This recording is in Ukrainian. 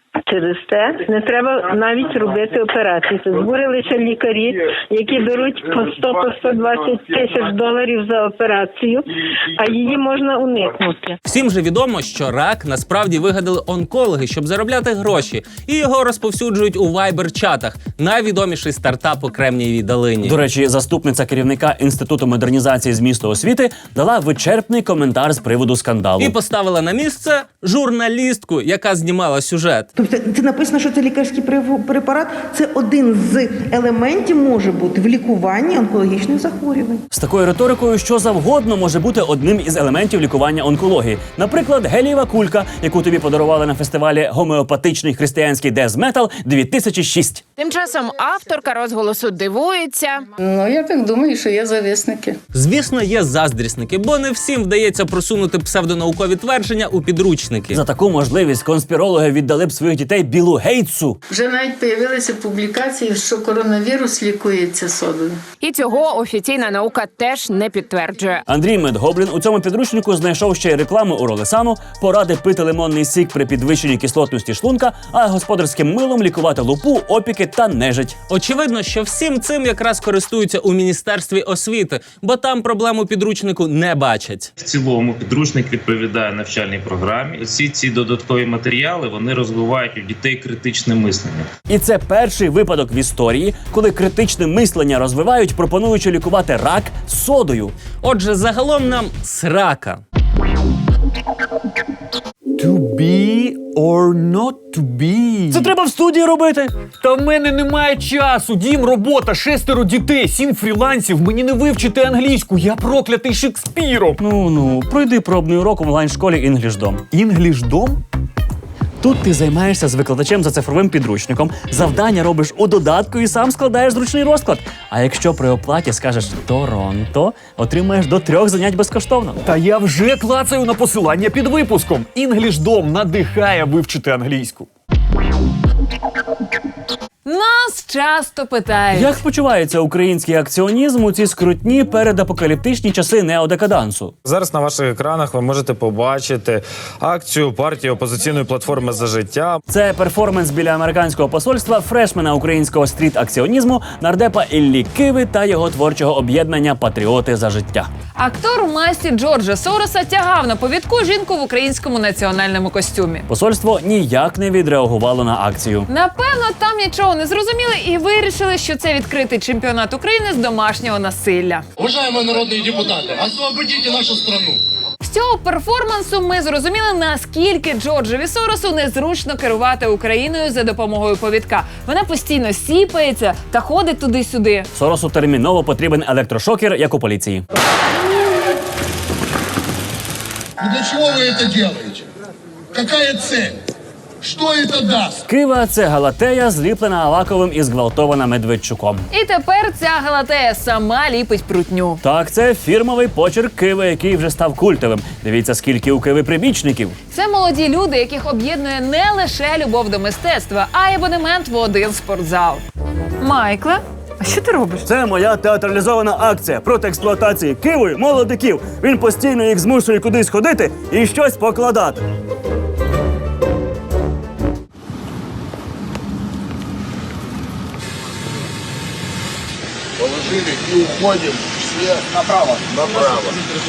Через те не треба навіть робити операції. Це збурилися лікарі, які беруть по 100 по 120 тисяч доларів за операцію, а її можна уникнути. Всім же відомо, що рак насправді вигадали онкологи, щоб заробляти гроші, і його розповсюджують у вайбер-чатах. Найвідоміший стартап у Кремнієвій долині. До речі, заступниця керівника інституту модернізації змісту освіти дала вичерпний коментар з приводу скандалу. І поставила на місце журналістку, яка знімала сюжет. Тобто це написано, що це лікарський препарат. Це один з елементів може бути в лікуванні онкологічних захворювань. З такою риторикою, що завгодно може бути одним із елементів лікування онкології. Наприклад, гелієва кулька, яку тобі подарували на фестивалі гомеопатичний християнський дезметал 2006. Тим часом авторка розголосу дивується. Ну, я так думаю, що є зависники. Звісно, є заздрісники, бо не всім вдається просунути псевдонаукові твердження у підручники. За таку можливість конспірологи віддали б своїх дітей Білу Гейтсу. Вже навіть появилися публікації, що коронавірус лікується содою. І цього офіційна наука теж не підтверджує. Андрій Медгоблін у цьому підручнику знайшов ще й рекламу у Ролесану, поради пити лимонний сік при підвищенні кислотності шлунка, а господарським милом лікувати лупу, опіки та нежить. Очевидно, що всім цим якраз користуються у міністерстві освіти, бо там проблему підручнику не бачать. В цілому підручник відповідає навчальній програмі. Всі ці додаткові матеріали вони розвивають у дітей критичне мислення. І це перший випадок в історії, коли критичне мислення розвивають, пропонуючи лікувати рак содою. Отже, загалом нам срака. To be or not to be. Це треба в студії робити. Та в мене немає часу. Дім, робота, шестеро дітей, сім фрілансів. Мені не вивчити англійську. Я проклятий Шекспіром. Ну ну, пройди пробний урок в онлайн-школі EnglishDom. Інглішдом? Тут ти займаєшся з викладачем за цифровим підручником, завдання робиш у додатку і сам складаєш зручний розклад. А якщо при оплаті скажеш Торонто, отримаєш до трьох занять безкоштовно. Та я вже клацаю на посилання під випуском. Інглішдом надихає вивчити англійську. Часто питають. Як почувається український акціонізм у ці скрутні передапокаліптичні часи неодекадансу? Зараз на ваших екранах ви можете побачити акцію партії опозиційної платформи за життя. Це перформанс біля американського посольства фрешмена українського стріт-акціонізму нардепа Іллі Киви та його творчого об'єднання Патріоти за життя. Актор в масті Джорджа Сороса тягав на повідку жінку в українському національному костюмі. Посольство ніяк не відреагувало на акцію. Напевно, там нічого не зрозуміли і вирішили, що це відкритий чемпіонат України з домашнього насилля. Уважаємо народні депутати, освободіть нашу страну. З цього перформансу ми зрозуміли, наскільки Джорджеві Соросу незручно керувати Україною за допомогою повідка. Вона постійно сіпається та ходить туди-сюди. Соросу терміново потрібен електрошокер, як у поліції. Ну, для чого ви це робите? Яка цель? Что это даст? Кива це галатея, зліплена Аваковим і зґвалтована Медведчуком. І тепер ця галатея сама ліпить прутню. Так, це фірмовий почерк Киви, який вже став культовим. Дивіться, скільки у Киви прибічників. Це молоді люди, яких об'єднує не лише любов до мистецтва, а й абонемент в один спортзал. Майкле, а що ти робиш? Це моя театралізована акція проти експлуатації Кивою молодиків. Він постійно їх змушує кудись ходити і щось покладати. Положили и уходим все направо. Направо.